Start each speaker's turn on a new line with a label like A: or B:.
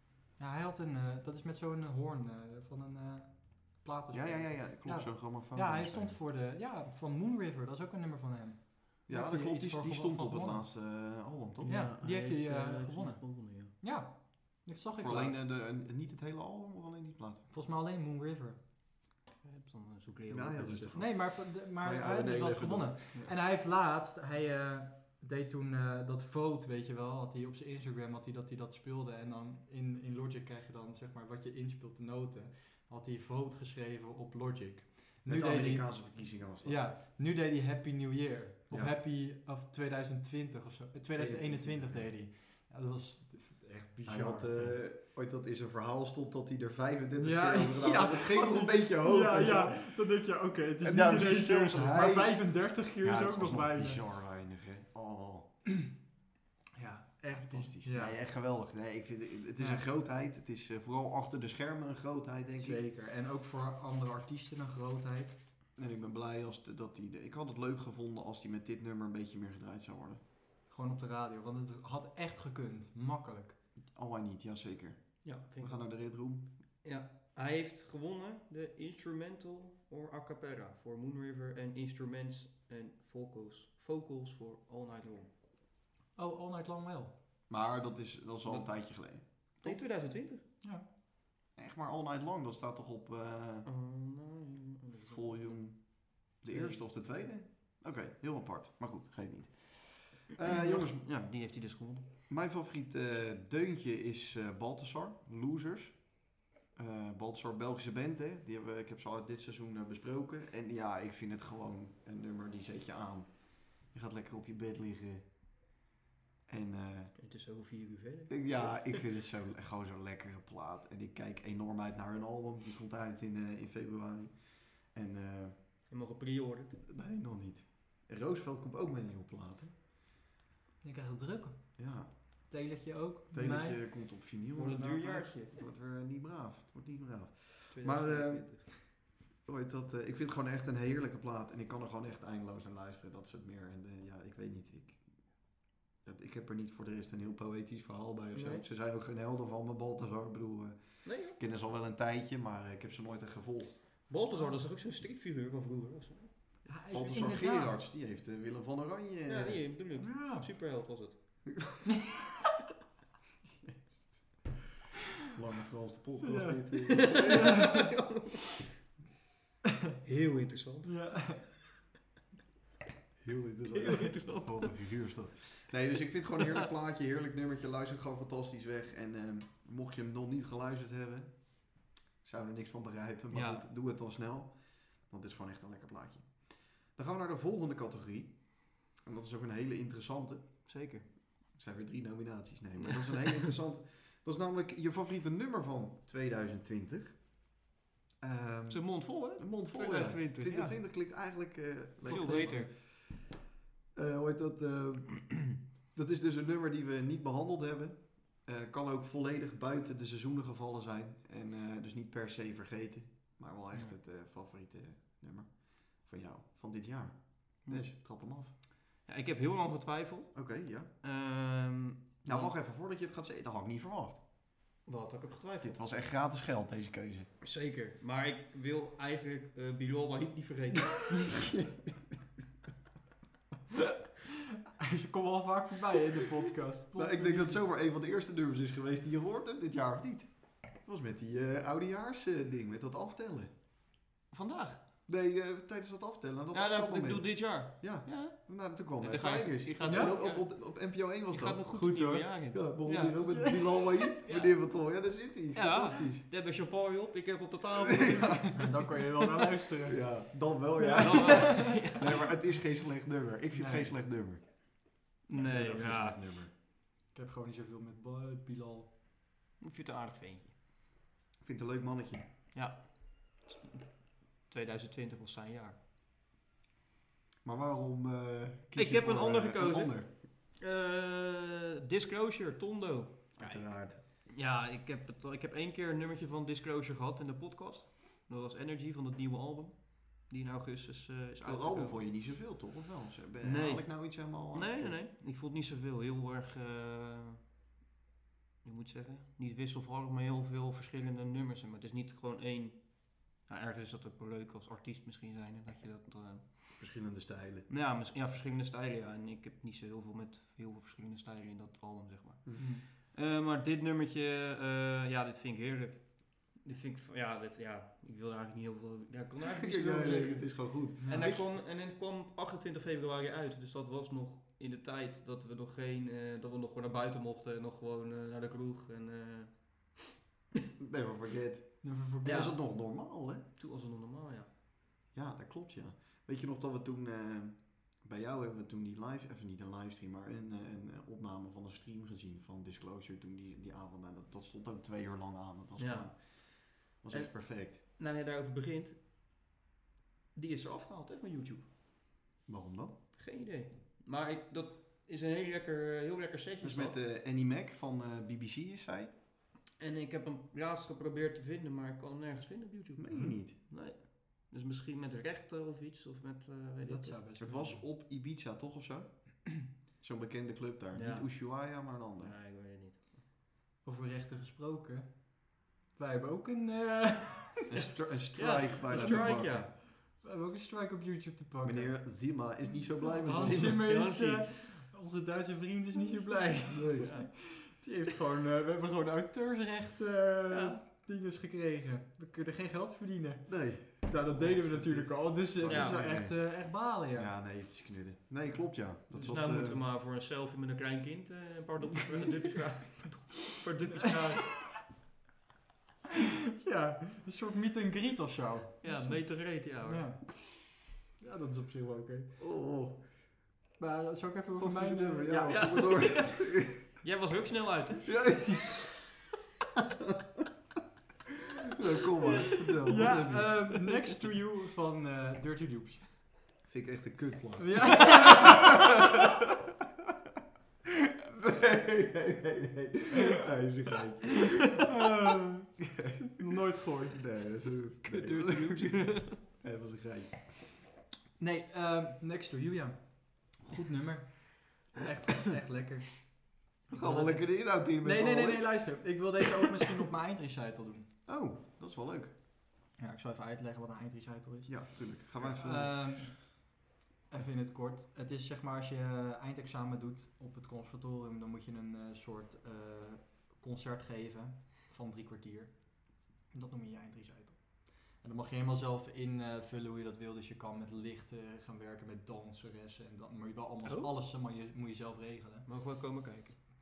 A: Ja, hij had een... eh, dat is met zo'n eh, hoorn eh, van een eh platen.
B: Ja, ja, ja, ja, klopt.
A: Ja.
B: Zo'n grammofoon.
A: Ja, hij stond voor de... Ja, van Moon River. Dat is ook een nummer van hem.
B: Ja,
A: Heeft
B: dat
A: hij
B: klopt.
A: iets
B: Die,
A: voor
B: die
A: gewo-
B: stond
A: van
B: op het
A: gewonnen?
B: laatste eh, album, toch?
A: Ja, die heeft hij, eh, gewonnen.
C: ja.
A: Ja, dat zag ik
B: Voor alleen
A: laatst.
B: eh, de, een- niet het hele album of alleen die plaat?
A: Volgens mij alleen Moon River.
C: Ja, Dan eh, zoek Leo
B: Ja,
C: ook
B: heel
C: wel eens
B: rustig.
C: te
A: Nee, maar, van de- maar
B: Maar ja,
A: hij heeft
B: nee,
A: dus wat
B: even
A: gewonnen.
B: door. Ja.
A: En hij heeft laatst, hij eh, deed toen eh, dat vote, weet je wel, had hij op zijn Instagram, had hij dat, hij dat speelde. En dan in, in Logic krijg je dan, zeg maar, wat je inspeelt, de noten. Had hij vote geschreven op Logic.
B: Met
A: Nu
B: de
A: deed, hij,
B: Amerikaanse verkiezingen was dat.
A: ja, nu deed hij Happy New Year. Of
B: Ja.
A: Happy of 2020 of zo. Eh, 2021 deed hij. Ja, dat was echt bizar.
B: Hij had eh,
A: vet.
B: ooit dat in zijn verhaal stond dat hij er 35
A: Ja,
B: keer over gedaan had.
A: ja,
B: Het ging
A: wat
B: nog een
A: een-
B: beetje hoog.
A: ja,
B: weet je
A: ja,
B: wel.
A: dan denk je, oké, het is
B: En
A: niet
B: daar
A: in
B: precies
A: één
B: zelfs
A: keer, maar
B: hij-
A: 35 keer
B: Ja,
A: is
B: het
A: ook nog
B: alsnog
A: bijna.
B: bizar weinig, hè. Oh,
A: Ja, echt
B: fantastisch.
A: Ja.
B: Nee, echt geweldig. Nee, ik vind, het- het is
A: Ja.
B: een grootheid. Het is eh, vooral achter de schermen een grootheid, denk ik.
A: Zeker. En ook voor andere artiesten een grootheid.
B: En ik ben blij als de- dat hij... de- Ik had het leuk gevonden als hij met dit nummer een beetje meer gedraaid zou worden.
A: Gewoon op de radio. Want het had echt gekund. Makkelijk.
B: Al Oh, hij niet, jazeker.
C: Ja,
B: We
C: vind ik
B: gaan
C: ook.
B: naar de Red Room.
C: Hij heeft gewonnen de Instrumental or A Cappella voor Moon River en Instruments en Vocals, vocals voor All Night Long.
A: Oh, All Night Long wel.
B: Maar dat is, dat is al een
C: Dat-
B: tijdje geleden.
C: In 2020.
B: Echt maar All Night Long, dat staat toch op eh,
C: All Night Long.
B: volume... De
C: Twee.
B: eerste of de tweede? Oké, heel apart. Maar goed, geeft niet.
C: Ja,
B: Eh, jongens,
C: ja, die heeft hij dus gewonnen.
B: Mijn favoriet eh, deuntje is eh Baltasar, Losers. Eh Baltasar, Belgische band, hè? Die hebben, we- ik heb ze al dit seizoen eh, besproken. En ja, ik vind het gewoon een nummer die zet je aan. Je gaat lekker op je bed liggen. En eh,
C: Het is over vier uur verder.
B: ik- ja, ik vind het zo, gewoon zo'n lekkere plaat. En ik kijk enorm uit naar hun album. Die komt uit in, eh, in februari. En eh,
C: We mogen pre-orderen.
B: nee, nog niet. Roosevelt komt ook met een nieuwe plaat. hè?
A: Je krijgt het druk.
B: Ja,
A: Teletje ook.
B: het enige komt op vinyl.
C: Wordt een duur
B: inderdaad uit.
C: jaartje.
B: Het wordt weer eh, niet braaf. Het wordt niet braaf. Maar, eh,
C: 2022.
B: Hoe heet dat, eh, ik vind het gewoon echt een heerlijke plaat. En ik kan er gewoon echt eindeloos naar luisteren. Dat is het meer. En eh, ja, ik weet niet. Ik, dat, ik heb er niet voor de rest een heel poëtisch verhaal bij of zo.
C: Nee.
B: Ze zijn ook geen helden van me, Balthazar. Ik bedoel, eh,
C: Nee,
B: ik ken ze al wel een tijdje, maar eh, ik heb ze nooit echt gevolgd.
C: Balthazar, dat is toch dus ook zo'n stripfiguur van vroeger? of zo?
B: Balthazar Gerards, die heeft eh, Willem van Oranje.
C: Ja, die bedoel ik.
A: Ja.
C: Superheld was het.
B: eh, Lange Frans de podcast.
A: Ja.
B: dit, eh.
C: Heel interessant.
B: Heel
C: Heel
B: interessant.
C: interessant.
B: Wat een figuur is dat. Nee, dus ik vind het gewoon een heerlijk plaatje, heerlijk nummertje. Luister het gewoon fantastisch weg. En ehm, mocht je hem nog niet geluisterd hebben, zou er niks van begrijpen. Maar
C: Ja.
B: goed, doe het dan snel. Want het is gewoon echt een lekker plaatje. Dan gaan we naar de volgende categorie. En dat is ook een hele interessante.
C: Zeker.
B: Het zijn weer drie nominaties, nee. Maar dat is een hele interessante. Dat is namelijk je favoriete nummer van 2020. Ehm
C: Zijn mond vol, hè?
B: een mond vol. ja.
C: 2020, ja.
B: 2020 klinkt eigenlijk eh,
C: Veel
B: lekker.
C: beter.
B: Eh, hoe heet dat? eh, dat is dus een nummer die we niet behandeld hebben. Eh, kan ook volledig buiten de seizoenen gevallen zijn. En eh, dus niet per se vergeten. Maar wel echt
C: Ja.
B: het eh, favoriete nummer van jou, van dit jaar. Dus, trap hem af.
C: Ja, ik heb heel lang getwijfeld.
B: Oké, ja.
C: Ehm,
B: Nou,
C: Ja.
B: wacht even voordat je het gaat zeggen. Dat had ik niet verwacht.
C: wat? Ik heb getwijfeld.
B: Dit was echt gratis geld, deze keuze.
C: Nou, Zeker. Maar ik wil eigenlijk eh Bilal Wahib niet vergeten.
A: Ze komen al vaak voorbij in de podcast.
B: Nou, ik denk dat het zomaar een van de eerste nummers is geweest die je hoort hebt dit jaar of niet. Dat was met die eh oudejaars eh, ding, met dat aftellen.
C: Vandaag.
B: Nee, eh, tijdens dat aftellen. Dat
C: Ja, dat ik
B: aftelmoment.
C: doe dit jaar.
B: Ja,
C: Ja,
B: nou, toen kwam
C: Ja,
B: hij.
C: dan ga je-
B: Tigers.
C: je gaat- eh,
B: Ja,
A: ja.
B: op, op, op, NPO 1 was
C: je
B: dat.
C: gaat een goed, goed
B: hoor.
C: jaar in.
B: Ja, begon
C: Ja.
B: hier ook met Bilal Wahid,
C: Ja.
B: meneer Van Tol. Ja, daar zit hij.
C: Ja.
B: Fantastisch.
C: Daar hebben champagne op, ik heb op de tafel.
A: En dan kan je wel naar luisteren.
B: Ja, dan wel ja.
C: Dan, eh,
B: Nee, maar het is geen slecht nummer. Ik vind
A: Nee.
B: geen slecht nummer. Ik vind
C: nee,
B: het ook geen
C: ja.
B: slecht nummer.
A: Ik heb gewoon niet zoveel met Ba- Bilal.
C: Ik vind het een aardig ventje.
B: Ik vind het een leuk mannetje.
C: 2020 was zijn jaar.
B: Maar waarom eh, kies
C: Ik
B: je
C: heb een
B: voor,
C: ander
B: eh,
C: gekozen.
B: Een ander,
C: Eh, Disclosure, Tondo.
B: uiteraard.
C: Ja, ik heb, het, al- ik heb één keer een nummertje van Disclosure gehad in de podcast. Dat was Energy van het nieuwe album. Die in augustus eh, is
B: Door
C: uitgekomen.
B: album vond je niet zoveel, toch? Of wel? Ze hebben-
C: Nee.
B: Haal ik nou iets helemaal...
C: Nee, nee, nee. Ik vond niet zoveel. Heel erg, eh, je moet zeggen, niet wisselvallig, maar heel veel verschillende nummers. Maar het is niet gewoon één. Nou, ergens is dat ook wel leuk als artiest misschien zijn. hè, Dat je dat, eh,
B: Verschillende stijlen.
C: nou ja, mis- ja, verschillende stijlen. Ja. En ik heb niet zo heel veel met heel veel verschillende stijlen in dat album, zeg maar.
B: Mm.
C: Eh, maar dit nummertje, eh, ja, dit vind ik heerlijk. Dit vind ik, ja, dit, ja, ik wil er eigenlijk niet heel veel, ja, ik kon er eigenlijk niet
B: Ja,
C: zo
B: nee,
C: over zeggen.
B: het is gewoon goed.
C: En,
A: En
C: hij kwam, en het kwam op 28 februari uit, dus dat was nog in de tijd dat we nog geen, eh, dat we nog gewoon naar buiten mochten en nog gewoon eh, naar de kroeg. En eh,
B: Never forget.
A: Never forget.
B: Ja. Is dat nog normaal, hè?
C: toen was het nog normaal, ja.
B: Ja, dat klopt, ja. Weet je nog dat we toen... eh, bij jou hebben we toen die live... Even niet een livestream, maar een, eh, een eh, opname van een stream gezien van Disclosure toen die, die avond. Nou, dat, dat stond ook twee uur lang aan. Dat was,
C: Ja.
B: gewoon- was
C: En-
B: echt perfect.
C: Nou, je daarover begint, die is er afgehaald hè, van YouTube.
B: Waarom dan?
C: Geen idee. Maar ik, dat is een heel lekker, eh, heel lekker setje.
B: Dus met eh, Annie Mac van eh, BBC is zij.
C: En ik heb hem laatst geprobeerd te vinden, maar ik kan hem nergens vinden op YouTube.
B: Meen je niet?
C: Nee. Dus misschien met rechten of iets, of met, eh, weet ik
A: Dat
C: het.
A: zou best
B: Dus Het
A: wel
B: was
A: kunnen.
B: op Ibiza toch of zo? Zo'n bekende club daar.
C: Ja.
B: Niet Ushuaia, maar een ander.
C: Nee, ik weet het niet.
A: Over rechten gesproken. Wij hebben ook een, eh,
B: Een, stri- een strike bij
C: Een
B: de
C: strike,
B: bakker.
C: ja.
A: we hebben ook een strike op YouTube te pakken.
B: Meneer Zima is niet zo blij met
A: Hans
C: Zimmer.
B: Zima.
A: Zimmer
C: Hans
A: is, eh, onze Duitse vriend is niet zo blij.
B: Nee.
A: Die heeft gewoon, eh, we hebben gewoon auteursrecht eh,
C: Ja.
A: dinges gekregen. We kunnen geen geld verdienen.
B: nee.
A: Nou, dat deden we natuurlijk al, dus eh, het
C: Ja.
A: is wel echt, eh, echt balen, ja.
B: Ja, nee, het is knudden. Nee, klopt ja. Dat
C: dus
B: zat,
C: nou
B: eh,
C: moeten we maar voor een selfie met een klein kind eh, een paar dopjes een dupjes vragen. Een paar dupjes vragen.
A: Ja, een soort meet and greet of zo.
C: Ja, beter reet, Oh, ja hoor.
A: Ja. Ja, dat is op zich wel oké.
B: Oh,
A: Maar eh, zal ik even over
B: van
A: mijn...
B: mijn nummer.
A: eh,
B: Ja,
C: ja.
B: kom maar door.
C: Jij was er ook snel uit, hè?
B: Ja. Nou, kom maar. Vertel, wat
A: Ja,
B: heb je?
A: ehm, Next to You van eh, Dirty Loops.
B: Vind ik echt een kutplaat.
A: Ja.
B: Nee, nee, nee, nee. Nee, is een geit. Eh,
A: Ah. Nog nooit gehoord.
B: Nee, dat is een... nee.
C: Dirty
B: Nee, dat was een geitje.
A: Nee, ehm, Next to You, ja. Goed nummer. Echt, echt lekker.
B: We gaan wel lekker de inhoud in met
A: Nee,
B: z'n
A: nee, nee,
B: allen.
A: nee, luister. Ik wil deze ook misschien op mijn eindrecital doen.
B: Oh, dat is wel leuk.
A: Ja, ik zal even uitleggen wat een eindrecital is.
B: Ja, tuurlijk. Gaan we even...
A: Ehm, even in het kort. Het is zeg maar als je eh, eindexamen doet op het conservatorium, dan moet je een eh, soort eh, concert geven van drie kwartier. En Dat noem je je eindrecital. En dan mag je helemaal zelf invullen hoe je dat wil. Dus je kan met licht eh, gaan werken, met danseressen. En dan, maar je wel allemaal,
C: Oh.
A: alles eh, maar je, moet je zelf regelen.
C: Mogen we komen kijken?